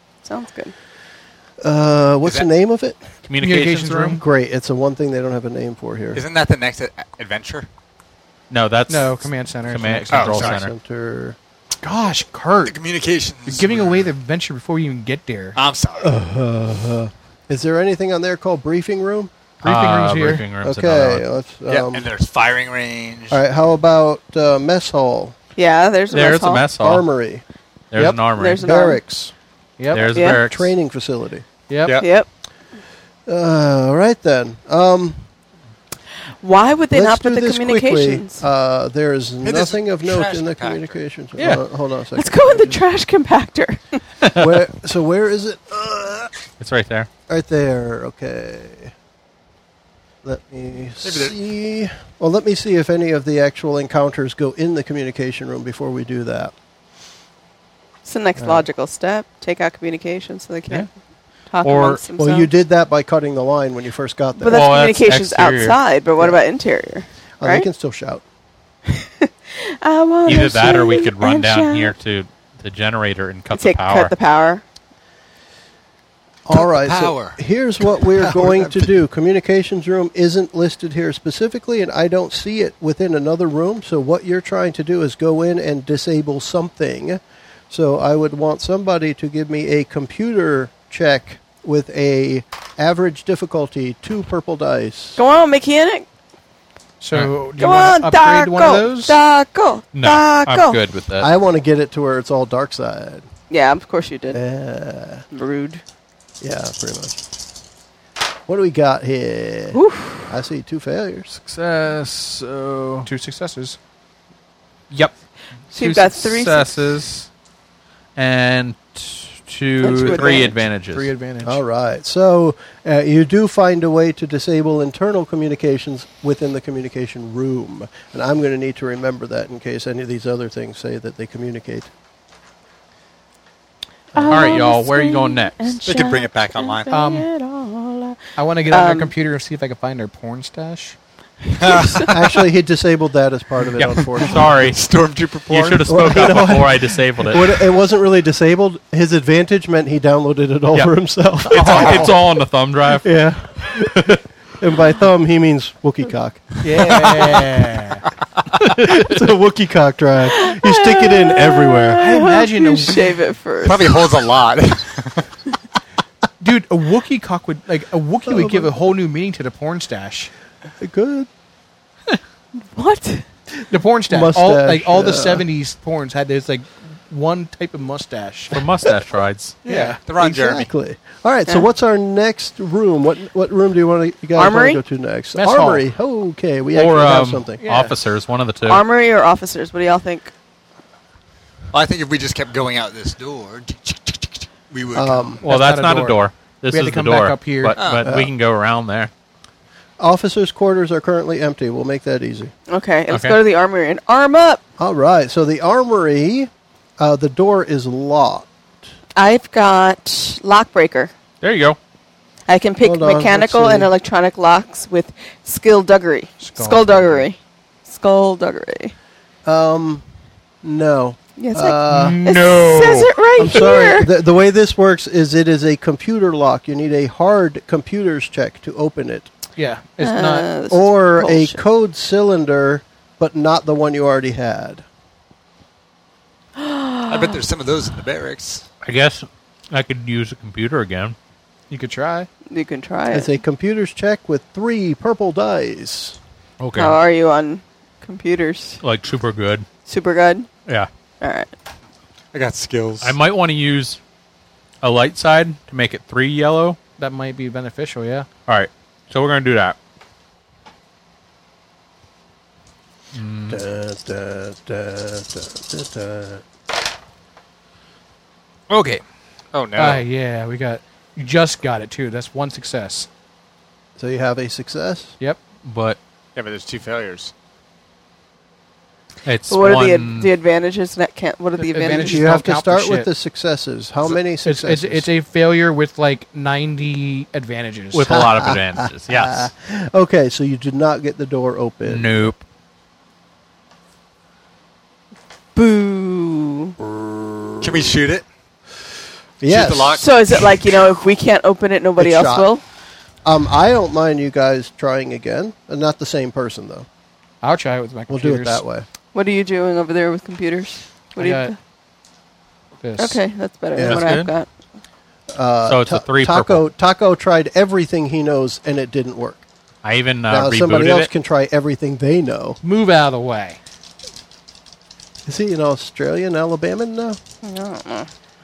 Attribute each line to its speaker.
Speaker 1: Sounds good.
Speaker 2: Uh, what's the name of it?
Speaker 3: Communications,
Speaker 4: Communications
Speaker 3: room?
Speaker 4: room?
Speaker 2: Great. It's the one thing they don't have a name for here.
Speaker 5: Isn't that the next a- adventure?
Speaker 3: No, that's
Speaker 4: No, command center. is
Speaker 3: Command
Speaker 4: next.
Speaker 5: Oh,
Speaker 3: control
Speaker 5: sorry.
Speaker 3: center.
Speaker 2: Center.
Speaker 4: Gosh,
Speaker 5: The
Speaker 4: Kurt,
Speaker 5: communications.
Speaker 4: you're giving away the adventure before you even get there.
Speaker 3: Uh,
Speaker 5: I'm sorry.
Speaker 2: Is there anything on there called briefing room?
Speaker 4: Oh, Briefing
Speaker 3: Uh,
Speaker 4: rooms here.
Speaker 3: briefing room's another
Speaker 2: Okay.
Speaker 3: one.
Speaker 2: Let's, um,
Speaker 5: yeah, and there's firing range.
Speaker 2: all right. How about uh, mess hall,
Speaker 1: Yeah, there's a mess
Speaker 3: There's
Speaker 1: hall.
Speaker 3: a mess hall.
Speaker 2: armory,
Speaker 3: There's
Speaker 4: Yep.
Speaker 3: an armory.
Speaker 1: There's
Speaker 3: There's,
Speaker 1: an
Speaker 2: barracks,
Speaker 4: Yep.
Speaker 3: a
Speaker 1: Yeah.
Speaker 3: barracks.
Speaker 2: training facility?
Speaker 4: Yep.
Speaker 5: Yeah.
Speaker 1: Yep.
Speaker 2: Uh, all right then. Um,
Speaker 1: Why would they
Speaker 2: let's
Speaker 1: not put
Speaker 2: do
Speaker 1: the
Speaker 2: this
Speaker 1: communications?
Speaker 2: Quickly. Uh, there is
Speaker 5: this
Speaker 2: nothing of note
Speaker 5: trash
Speaker 2: in the
Speaker 5: compactor.
Speaker 2: communications.
Speaker 3: Yeah.
Speaker 2: Hold on, hold on a second.
Speaker 1: Let's go in the trash compactor.
Speaker 2: Where, so where is it? Uh,
Speaker 3: It's right there.
Speaker 2: Right there. Okay. Let me see. Well, let me see if any of the actual encounters go in the communication room before we do that.
Speaker 1: it's the next logical step. Take out communications so they can't talk
Speaker 3: Or-
Speaker 1: amongst themselves.
Speaker 2: Well, you did that by cutting the line when you first got there.
Speaker 1: But that's
Speaker 3: Well, that's
Speaker 1: communications
Speaker 3: exterior.
Speaker 1: outside. But what about interior?
Speaker 2: Uh,
Speaker 1: right?
Speaker 2: They can still shout.
Speaker 1: I wanna
Speaker 3: Either that, or we
Speaker 1: shoot
Speaker 3: could run
Speaker 1: and
Speaker 3: down
Speaker 1: shout.
Speaker 3: here to the generator and cut
Speaker 1: Take
Speaker 3: the power.
Speaker 1: cut the power.
Speaker 2: All right.
Speaker 5: power.
Speaker 2: So here's what we're going to do. Communications room isn't listed here specifically, and I don't see it within another room. So what you're trying to do is go in and disable something. So I would want somebody to give me a computer check with a average difficulty, two purple dice.
Speaker 1: Go on, mechanic.
Speaker 4: So do you
Speaker 1: Go
Speaker 4: want
Speaker 1: on,
Speaker 4: to upgrade
Speaker 1: Darko.
Speaker 4: one of those?
Speaker 1: Darko.
Speaker 3: no,
Speaker 1: Darko.
Speaker 3: I'm good with that.
Speaker 2: I want to get it to where it's all dark side.
Speaker 1: Yeah, of course you did.
Speaker 2: Yeah,
Speaker 1: Rude.
Speaker 2: yeah, pretty much. What do we got here?
Speaker 1: Oof.
Speaker 2: I see two failures.
Speaker 3: Success. So
Speaker 4: Two successes.
Speaker 3: uh, yep.
Speaker 1: So you've got three
Speaker 3: successes and t-
Speaker 1: And two
Speaker 3: two, three advantages.
Speaker 4: Three advantage.
Speaker 2: All right. So uh, you do find a way to disable internal communications within the communication room. And I'm going to need to remember that in case any of these other things say that they communicate.
Speaker 3: All right, y'all. Where are you going next?
Speaker 5: They could bring it back online.
Speaker 4: Um,
Speaker 1: Um,
Speaker 4: I want to get on
Speaker 1: Um,
Speaker 4: their computer and see if I can find their porn stash.
Speaker 2: Actually, he disabled that as part of it,
Speaker 3: Yep.
Speaker 2: unfortunately.
Speaker 3: Sorry,
Speaker 5: Stormtrooper porn.
Speaker 3: you should have
Speaker 2: Well,
Speaker 3: spoke
Speaker 2: you know
Speaker 3: up
Speaker 2: what?
Speaker 3: before I disabled it.
Speaker 2: What- it wasn't really disabled. His advantage meant he downloaded it all
Speaker 3: Yep.
Speaker 2: for himself.
Speaker 3: It's all, it's all on the thumb drive.
Speaker 2: yeah. And by thumb, he means Wookie cock.
Speaker 4: Yeah.
Speaker 2: It's a Wookie cock drive. You stick it in everywhere.
Speaker 4: I imagine, a,
Speaker 1: You shave it first.
Speaker 5: Probably holds a lot.
Speaker 4: dude, a Wookie cock would like a Wookie would give a whole new meaning to the porn stash.
Speaker 2: Good.
Speaker 1: What?
Speaker 4: The porn stash, all
Speaker 2: Mustache,
Speaker 4: like all the
Speaker 2: yeah.
Speaker 4: '70s porns had this like one type of mustache.
Speaker 3: For mustache rides.
Speaker 4: Yeah.
Speaker 5: the Ron Jeremy.
Speaker 2: exactly. All right. So
Speaker 1: Yeah.
Speaker 2: what's our next room? What what room do you want to you guys
Speaker 1: Armory?
Speaker 2: want to go to next?
Speaker 4: Mess hall.
Speaker 2: Armory. Okay, we actually
Speaker 3: Or
Speaker 2: have
Speaker 3: um,
Speaker 2: something.
Speaker 4: Yeah.
Speaker 3: officers, one of the two.
Speaker 1: Armory or officers? What do y'all think?
Speaker 5: Well, I think if we just kept going out this door, we would.
Speaker 2: Um,
Speaker 3: well, that's, not, a, door. This
Speaker 4: We had
Speaker 3: is
Speaker 4: to come
Speaker 3: the door.
Speaker 4: back up here.
Speaker 3: But,
Speaker 1: Uh.
Speaker 5: Ah.
Speaker 3: but we can go around there.
Speaker 2: officers' quarters are currently empty. We'll make that easy.
Speaker 1: Okay, let's
Speaker 3: Okay.
Speaker 1: go to the armory and arm up.
Speaker 2: All right. So the armory, uh, the door is locked.
Speaker 1: I've got lockbreaker.
Speaker 3: There you go.
Speaker 1: I can pick
Speaker 2: Hold on,
Speaker 1: mechanical
Speaker 2: let's see.
Speaker 1: and electronic locks with skullduggery. Skullduggery. Skullduggery.
Speaker 4: Skullduggery.
Speaker 2: Um, no.
Speaker 1: Yes,
Speaker 2: Uh,
Speaker 1: I, it says it right
Speaker 2: I'm
Speaker 1: here.
Speaker 2: sorry. The, the way this works is it is a computer lock. You need a hard computer's check to open it,
Speaker 4: Yeah, it's
Speaker 1: Uh,
Speaker 4: not.
Speaker 1: this is
Speaker 2: or a
Speaker 1: bullshit.
Speaker 2: code cylinder, but not the one you already had.
Speaker 5: I bet there's some of those in the barracks.
Speaker 3: I guess I could use a computer again.
Speaker 4: You could try.
Speaker 1: You can try it.
Speaker 2: It's a computer's check with three purple dice.
Speaker 3: Okay.
Speaker 1: How are you on computers?
Speaker 3: like super good.
Speaker 1: Super good.
Speaker 3: Yeah.
Speaker 1: All right.
Speaker 5: I got skills.
Speaker 3: I might want to use a light side to make it three yellow. All
Speaker 4: That might be beneficial. Yeah.
Speaker 3: right. So we're going to do that.
Speaker 2: Da, da, da, da, da, da.
Speaker 3: Okay.
Speaker 5: oh no.
Speaker 4: Ah, yeah. We got. You just got it too. That's one success.
Speaker 2: So you have a success.
Speaker 4: Yep.
Speaker 3: But
Speaker 5: yeah, but there's two failures.
Speaker 3: it's
Speaker 1: So what
Speaker 3: one,
Speaker 1: are the the advantages? That can't. What are the
Speaker 4: The
Speaker 1: advantages?
Speaker 4: Just
Speaker 2: You have
Speaker 4: don't
Speaker 2: to
Speaker 4: count for
Speaker 2: start with
Speaker 4: shit.
Speaker 2: the successes. How many
Speaker 4: It's,
Speaker 2: successes?
Speaker 4: it's it's a failure with like 90 advantages.
Speaker 3: with a lot of advantages. Yes.
Speaker 2: okay, so you did not get the door open.
Speaker 3: Nope.
Speaker 1: Boo.
Speaker 5: Can we shoot it?
Speaker 2: Yes.
Speaker 5: Shoot the lock.
Speaker 1: So is it like you know if we can't open it, nobody
Speaker 2: Good
Speaker 1: else
Speaker 2: shot.
Speaker 1: will?
Speaker 2: Um, I don't mind you guys trying again. Uh, Not the same person though.
Speaker 4: I'll try it with my
Speaker 2: We'll
Speaker 4: computers.
Speaker 2: do it that way.
Speaker 1: What are you doing over there with computers? What
Speaker 4: I
Speaker 1: are you?
Speaker 4: got this.
Speaker 1: Okay, that's better
Speaker 2: Yeah.
Speaker 1: than what
Speaker 3: That's
Speaker 1: I've
Speaker 3: good.
Speaker 1: got.
Speaker 2: Uh,
Speaker 3: So Oh, it's a
Speaker 2: Ta-
Speaker 3: three
Speaker 2: Taco
Speaker 3: purple.
Speaker 2: Taco tried everything he knows and it didn't work.
Speaker 3: I even
Speaker 2: now
Speaker 3: uh,
Speaker 2: somebody
Speaker 3: rebooted
Speaker 2: else
Speaker 3: it.
Speaker 2: can try everything they know.
Speaker 4: Move out of the way.
Speaker 2: Is he an Australian Alabama now?
Speaker 1: I don't know.